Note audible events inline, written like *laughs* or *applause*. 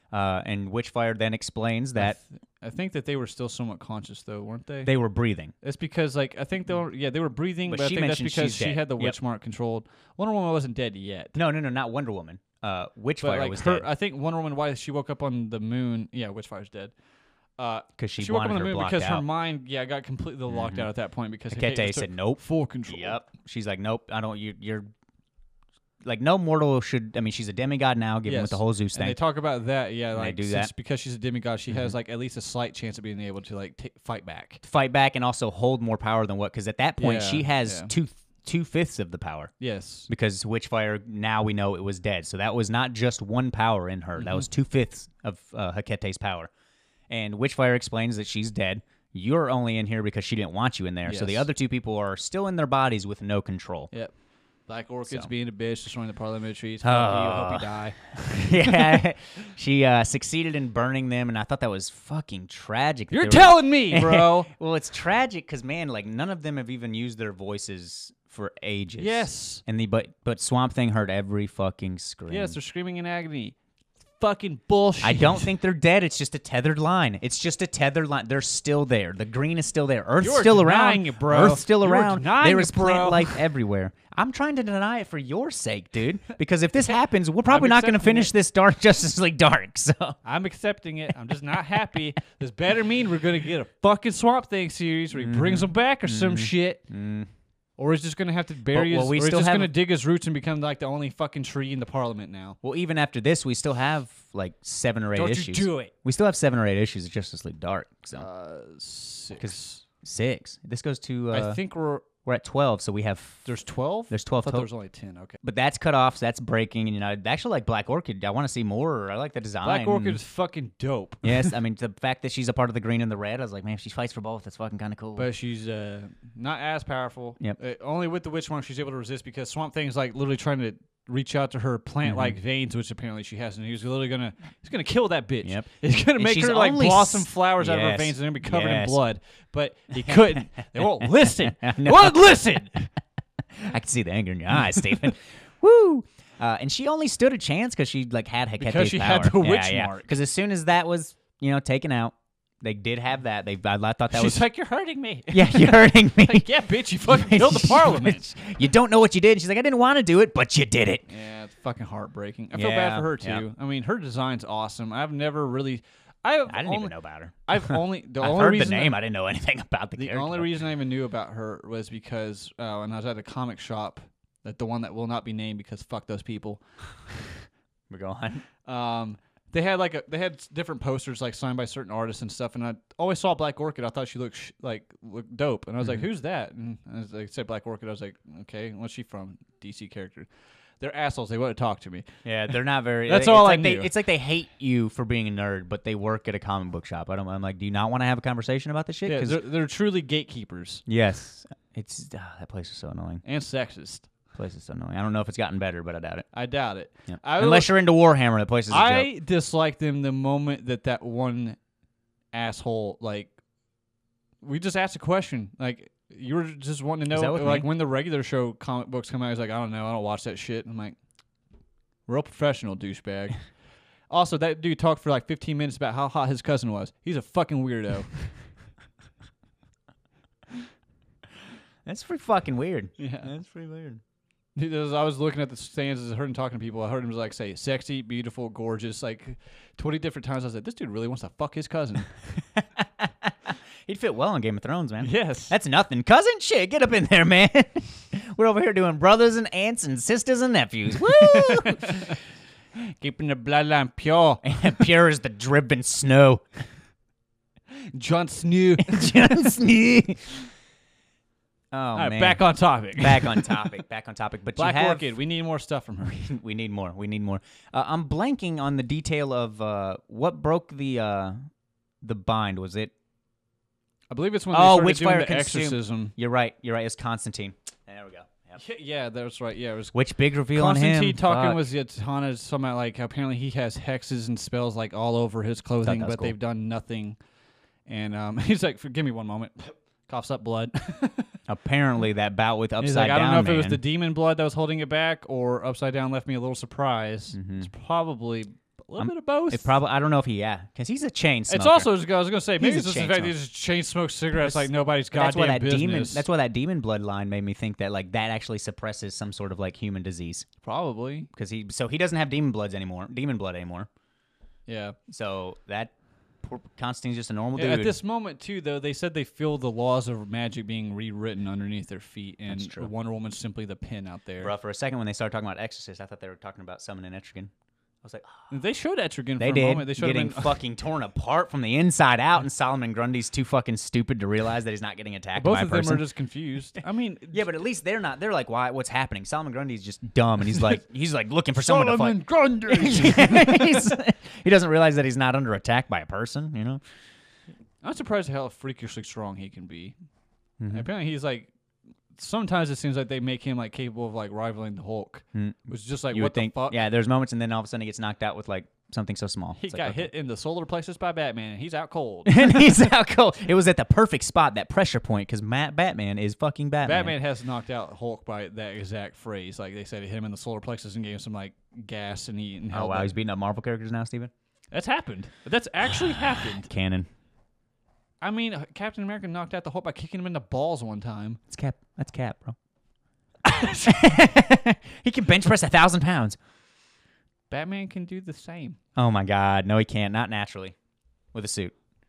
Uh, and Witchfire then explains that I think that they were still somewhat conscious though, weren't they? they were breathing. That's because like I think they were. Yeah, they were breathing, But but, she I think that's mentioned because she's she dead. had the Yep. witch mark controlled. Wonder Woman wasn't dead yet. No, no, no, not Wonder Woman. Uh, Witchfire But like was her, dead I think Wonder Woman. Why she woke up on the moon? Yeah, Witchfire's dead. Uh, because she, woke wanted up on the her moon blocked because out. Mm-hmm. her mind, yeah, got completely locked out at that point because Hecate Hecate said took nope. full control. Yep. She's like, nope, I don't. You, you're like, no mortal should. I mean, she's a demigod now, given Yes. with the whole Zeus And they thing. talk about that, yeah. Like, do since- that. Mm-hmm. because she's a demigod. She has like at least a slight chance of being able to like ta fight back. Fight back and also hold more power than what? Because at that point, Yeah, she has yeah. two two fifths of the power. Yes, Because Witchfire, now we know it was dead. So that was not just one power in her. That was Mm-hmm. two fifths of uh, Hecate's power. And Witchfire explains that she's dead. You're only in here because she didn't want you in there. So the Yes. other two people are still in their bodies with no control. yep. Black orchids being a bitch, destroying the parliament trees. you, *sighs* hope you die. *laughs* yeah, she uh, succeeded in burning them, and I thought that was fucking tragic. that You're there was- telling *laughs* me, bro. well, it's tragic because man, like none of them have even used their voices for ages. yes, and the but but Swamp Thing heard every fucking scream. yes. They're screaming in agony. Fucking bullshit. I *laughs* don't think they're dead. It's just a tethered line. It's just a tethered line. They're still there. The green is still there. Earth's You're still denying around. it, bro. Earth's still You're around. denying There it, is plant bro. *laughs* life everywhere. I'm trying to deny it for your sake, dude. Because if *laughs* this happens, we're probably not going to accepting finish this Dark Justice League Dark. *laughs* So I'm accepting it. I'm just not happy. this better mean we're gonna get a fucking Swamp Thing series where he brings Mm-hmm. them back or some shit. Or he's just gonna have to bury Mm. But will his. we or he's still just have- gonna dig his roots and become like the only fucking tree in the parliament now. Well, even after this, we still have like seven or 8 Don't you issues. do it. We still have seven or eight issues of Justice League Dark. So Uh, Six. six. This goes to uh, I think we're we're at twelve, so we have. there's twelve. There's 12 I thought total. there was only ten. Okay. But that's cut off. So that's breaking. And you know, I actually like Black Orchid. I want to see more. I like the design. Black Orchid is *laughs* fucking dope. yes, I mean the fact that she's a part of the green and the red. I was like, man, if she fights for both, that's fucking kind of cool. But she's uh, not as powerful. Yep. Uh, only with the witch mark she's able to resist because Swamp Thing's like literally trying to reach out to her plant-like Mm-hmm. veins, which apparently she has, and he's literally gonna he's gonna kill that bitch. Yep. *laughs* He's gonna And make she's her like only s- blossom flowers out of her Yes. veins and then be covered Yes. in blood. *laughs* But he couldn't. they won't listen. They know. *laughs* won't listen. I can see the anger in your *laughs* eyes, Stephen. Woo! Uh, and she only stood a chance because she like had Hecate's Because she had the witch mark. Because as soon as that was you know taken out, they did have that. They I, I thought that she's was like, "You're hurting me." *laughs* yeah, you're hurting me. Like, *laughs* yeah, bitch, *laughs* you fucking killed the parliament. you don't know what you did. And she's like, I didn't want to do it, but you did it. Yeah, it's fucking heartbreaking. I feel bad Yeah, for her too. yeah. I mean, her design's awesome. I've never really, I've I didn't only, even know about her. *laughs* I've only the I've only heard the reason I- name. I didn't know anything about the, The character. only reason I even knew about her was because uh, when I was at a comic shop, that the one that will not be named because fuck those people. We're going. Um, they had like a, they had s- different posters like signed by certain artists and stuff, and I always saw Black Orchid. I thought she looked sh- like looked dope, and I was Mm-hmm. like, "Who's that?" And I was like, said Black Orchid. I was like, "Okay, what's she from?" DC character. They're assholes. They wouldn't talk to me. Yeah, they're not very. That's it's all I like they- knew. it's like they hate you for being a nerd, but they work at a comic book shop. I don't. I'm like, do you not want to have a conversation about this shit? Yeah, 'Cause- they're, they're truly gatekeepers yes, it's ah, that place is so annoying. and sexist. place is so annoying. I don't know if it's gotten better, but I doubt it. I doubt it. Yeah. I would- Unless you're into Warhammer, the place is a joke. I disliked them the moment that that one asshole like. We just asked a question. Like you were just wanting to Is know, that with like me? when the regular show comic books come out. He's like, I don't know, I don't watch that shit. I'm like, real *laughs* professional douchebag. also, that dude talked for like 15 minutes about how hot his cousin was. He's a *laughs* fucking weirdo. That's pretty fucking weird. yeah. pretty weird. Dude, as I was looking at the stands as I heard him talking to people, I heard him like say, "sexy, beautiful, gorgeous," like 20 different times. I was like, this dude really wants to fuck his *laughs* cousin. He'd fit well in Game of Thrones, *laughs* man. yes. That's nothing. Cousin, shit, get up in there, man. *laughs* We're over here doing brothers and aunts and sisters and nephews. Woo! *laughs* Keeping the bloodline pure. *laughs* Pure as the dripping snow. *laughs* John Snow. Just me. Oh, All right, man. back on topic. *laughs* back on topic. Back on topic. But Black you have, Orchid. We need more stuff from her. *laughs* we need more. We need more. Uh, I'm blanking on the detail of uh, what broke the uh, the bind. Was it? I believe it's when Oh, they which started doing fire the consumed- exorcism. You're right. You're right. It's Constantine. There we go. Yep. Yeah, Yeah, that's right. Yeah, it was. Which big reveal on Constantine him? talking Fuck. was Yatana somehow like apparently he has hexes and spells like all over his clothing, that was but cool. they've done nothing. And um, *laughs* he's like, "Give me one moment." *laughs* Coughs up blood. *laughs* apparently that bout with upside he's like, down "I don't know if man. it was the demon blood that was holding it back, or upside down left me a little surprise. It's probably little Mm-hmm. I'm- bit of both. It probably I don't know if he yeah, because he's a chain smoker. It's also I was gonna say He's maybe a it's just the chain fact that he smoker. just chain smokes cigarettes That's- like nobody's But goddamn that's why that business. demon. That's why that demon bloodline made me think that like that actually suppresses some sort of like human disease probably. because he so he doesn't have demon bloods anymore. Demon blood anymore. Yeah. So that poor Constantine's just a normal Yeah, dude. At this moment, too, though, they said they feel the laws of magic being rewritten underneath their feet, and That's true. Wonder Woman's simply the pin out there. Bruh, for a second when they started talking about Exorcist, I thought they were talking about summoning Etrigan. I was like, "Ah, They showed Etrigan They for a did. moment. They showed uh, getting him *laughs* in, fucking torn apart from the inside out, and Solomon Grundy's too fucking stupid to realize that he's not getting attacked both by a of them person. are *laughs* just confused. I mean, yeah, but at least they're not. They're like, why? What's happening? Solomon Grundy's just dumb, and he's *laughs* like, he's like looking for someone to fight. He's- *laughs* he doesn't realize that he's not under attack by a person. You know, I'm surprised at how freakishly strong he can be. Mm-hmm. Apparently, he's like. Sometimes it seems like they make him like capable of like rivaling the Hulk, which is just like Mm. you what would think. the fuck. Yeah, there's moments, and then all of a sudden he gets knocked out with like something so small. he It's like, got okay. hit in the solar plexus by Batman. and He's out cold. *laughs* and he's out cold. It was at the perfect spot, that pressure point, because Matt Batman is fucking Batman has knocked out Hulk by that exact phrase. Like they said, him in the solar plexus and gave him some like gas and he. And Oh held wow, that. he's beating up Marvel characters now, Steven? that's happened. That's *sighs* actually happened. Canon. I mean, uh, Captain America knocked out the Hulk by kicking him in the balls one time. It's Cap. That's Cap, bro. *laughs* he can bench press a thousand pounds. Batman can do the same. Oh my God, no, he can't. Not naturally, with a suit.